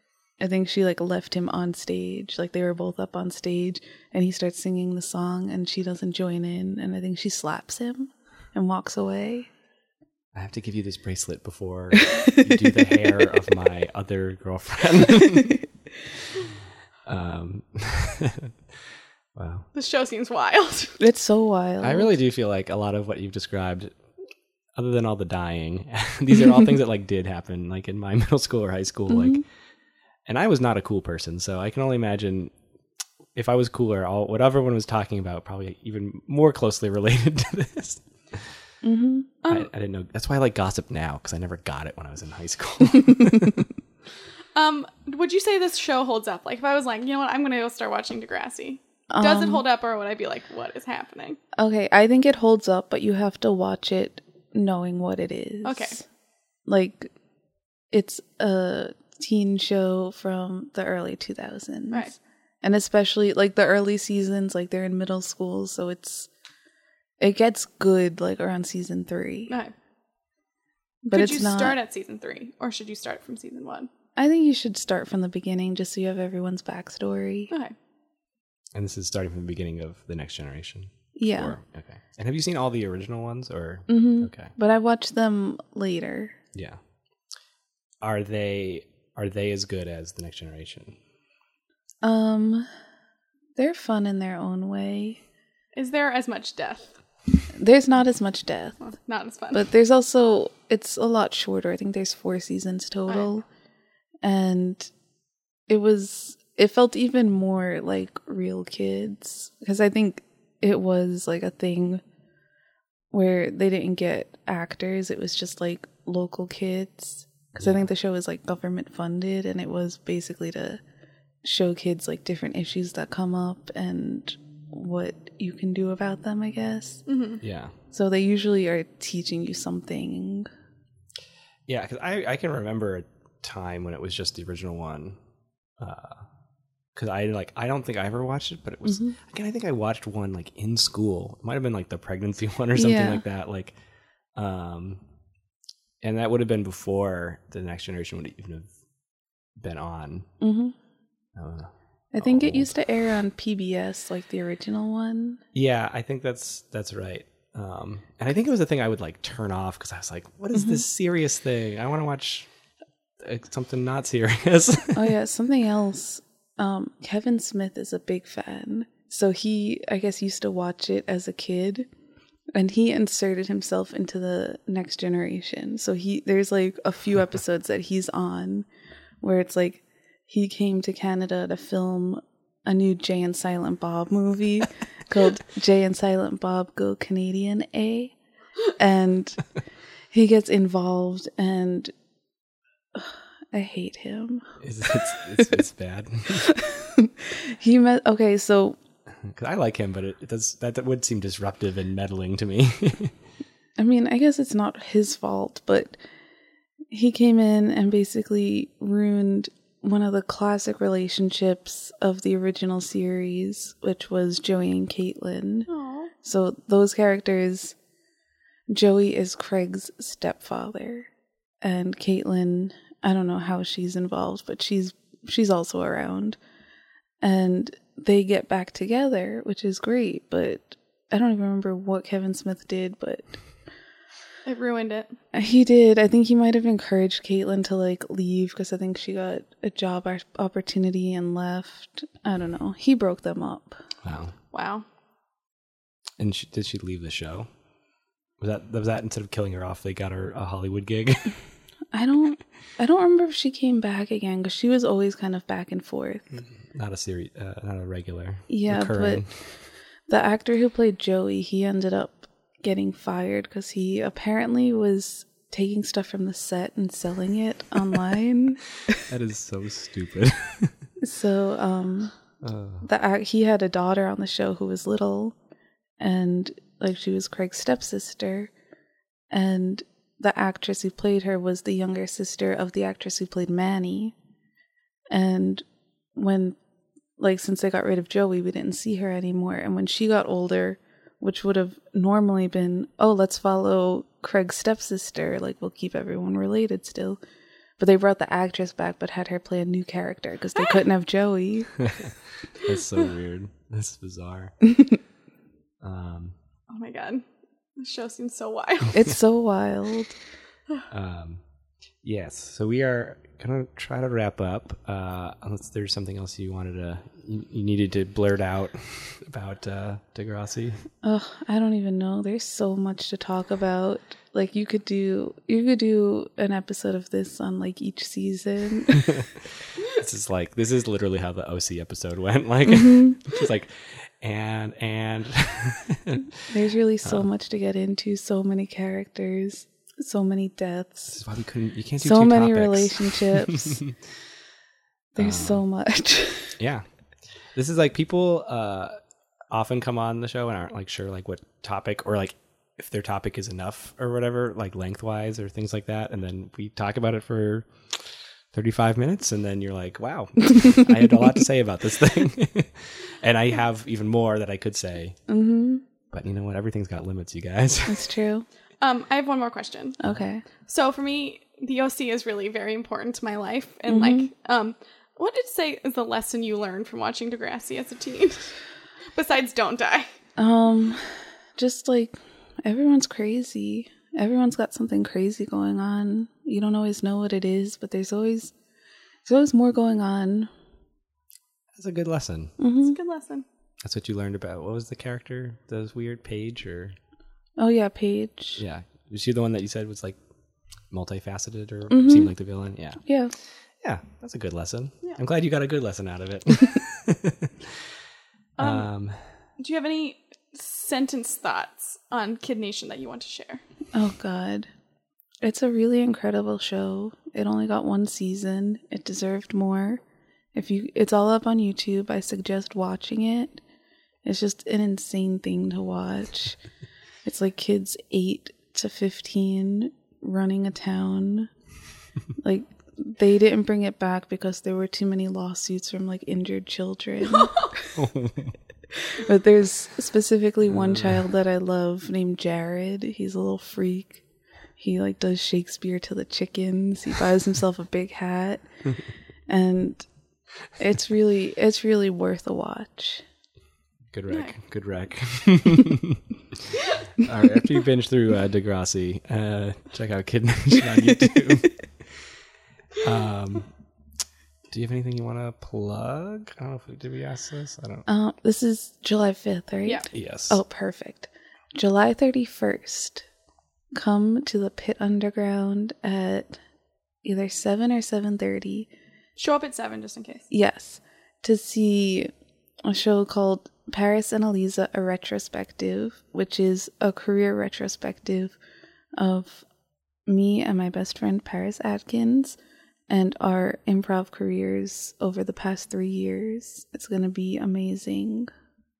I think she like left him on stage. Like they were both up on stage and he starts singing the song and she doesn't join in and I think she slaps him and walks away. I have to give you this bracelet before you do the hair of my other girlfriend. um, wow. This show seems wild. It's so wild. I really do feel like a lot of what you've described, other than all the dying, these are all things that like did happen, like in my middle school or high school. Like, and I was not a cool person, so I can only imagine if I was cooler, all what everyone was talking about probably even more closely related to this. hmm I, Um, I didn't know. That's why I like gossip now because I never got it when I was in high school. Um, would you say this show holds up? Like, if I was like, you know what, I'm gonna go start watching Degrassi. Um, Does it hold up, or would I be like, what is happening? Okay, I think it holds up, but you have to watch it knowing what it is. Okay. Like it's a teen show from the early 2000s. Right. And especially like the early seasons like they're in middle school, so it's it gets good like around season 3. No. But Could it's you not start at season three, or should you start from season one? I think you should start from the beginning just so you have everyone's backstory. Okay. and this is starting from the beginning of the next generation. Yeah. Or- okay. And have you seen all the original ones or? hmm Okay. But I watched them later. Yeah. Are they are they as good as the next generation? Um they're fun in their own way. Is there as much death? There's not as much death. Well, not as fun. But there's also it's a lot shorter. I think there's four seasons total. And it was it felt even more like real kids because I think it was like a thing where they didn't get actors. It was just like local kids because I think the show is like government funded and it was basically to show kids like different issues that come up and what you can do about them, I guess. hmm Yeah. So they usually are teaching you something. Yeah, because I I can remember a time when it was just the original one. Because I like I don't think I ever watched it, but it was Mm-hmm. again I think I watched one like in school. It might have been like the pregnancy one or something Yeah. like that. Like, um, and that would have been before the next generation would even have been on. Mm-hmm. Uh, I think it Oh. used to air on PBS, like the original one. Yeah, I think that's that's right. Um, and I think it was the thing I would like turn off because I was like, "What is this serious thing? I want to watch uh, something not serious." Oh yeah, something else. Um, Kevin Smith is a big fan, so he, I guess, used to watch it as a kid, and he inserted himself into the Next Generation. So he, there's like a few episodes that he's on, where it's like he came to Canada to film a new Jay and Silent Bob movie called Jay and Silent Bob Go Canadian A, and he gets involved, and I hate him. it's, it's, it's, it's bad he met okay so because I like him, but it, it does that, that would seem disruptive and meddling to me. i mean i guess it's not his fault but he came in and basically ruined one of the classic relationships of the original series which was joey and caitlin Aw. so those characters joey is craig's stepfather and caitlin i don't know how she's involved but she's she's also around and they get back together which is great but i don't even remember what kevin smith did but It ruined it. he did. I think he might have encouraged Caitlyn to like leave because I think she got a job ar- opportunity and left. I don't know. He broke them up. wow! Wow. And she, did she leave the show? Was that was that instead of killing her off, they got her a Hollywood gig? I don't. I don't remember if she came back again because she was always kind of back and forth. not a series, uh, not a regular. Yeah, recurring. but the actor who played Joey, he ended up getting fired because he apparently was taking stuff from the set and selling it online. that is so stupid. Uh, So, um, the ac- he had a daughter on the show who was little, and like she was Craig's stepsister, and the actress who played her was the younger sister of the actress who played Manny, And when, like, since they got rid of Joey, we didn't see her anymore. And when she got older, which would have normally been, oh, let's follow Craig's stepsister, like, we'll keep everyone related still. But they brought the actress back, but had her play a new character because they couldn't have Joey. That's so weird. That's bizarre. um, Oh my god, the show seems so wild. It's so wild. um, yes. So we are gonna try to wrap up. Uh, unless there's something else you wanted to, you, you needed to blurt out about uh, Degrassi. Ugh, I don't even know. There's so much to talk about. Like you could do you could do an episode of this on like each season. this is like this is literally how the OC episode went. Like, Mm-hmm. just like, and and this There's really Uh. so much to get into, so many characters, so many deaths, is why we couldn't. You can't do so two many topics. relationships. There's Um. so much. Yeah. This is like people uh often come on the show and aren't like sure like what topic or like if their topic is enough or whatever, like lengthwise or things like that. And then we talk about it for 35 minutes and then you're like, wow, I had a lot to say about this thing. and I have even more that I could say. mm-hmm. But you know what? Everything's got limits, you guys. That's true. Um, I have one more question. Okay. So for me, the OC is really very important to my life, and like, um, what did you say is the lesson you learned from watching Degrassi as a teen? Besides, don't die. Um, just like everyone's crazy. Everyone's got something crazy going on. You don't always know what it is, but there's always there's always more going on. That's a good lesson. It's a good lesson. That's what you learned about. What was the character? Those weird page or Oh yeah, Paige. Yeah. Yeah. Is she the one that you said was like multifaceted or Mm-hmm. seemed like the villain? Yeah. Yeah. That's a good lesson. I'm glad you got a good lesson out of it. um, Do you have any sentence thoughts on Kid Nation that you want to share? Oh god. It's a really incredible show. It only got one season. It deserved more. If you it's all up on YouTube. I suggest watching it. It's just an insane thing to watch. It's like kids 8 to 15 running a town. like they didn't bring it back because there were too many lawsuits from like injured children. but there's specifically one child that I love named Jared. He's a little freak. He like does Shakespeare to the chickens. He buys himself a big hat. And it's really it's really worth a watch. good wreck. Good wreck. All right. After you binge through uh, Degrassi, uh, check out Kid Nation on YouTube. um, do you have anything you want to plug? I don't know if we did we ask this. I don't. Uh, this is July 5th, right? Yeah. Yes. Oh, perfect. July 31st. Come to the Pit Underground at either 7 or 7:30. Show up at seven, just in case. Yes, to see a show called Paris and Eliza a retrospective, which is a career retrospective of me and my best friend Paris Atkins and our improv careers over the past 3 years. It's going to be amazing.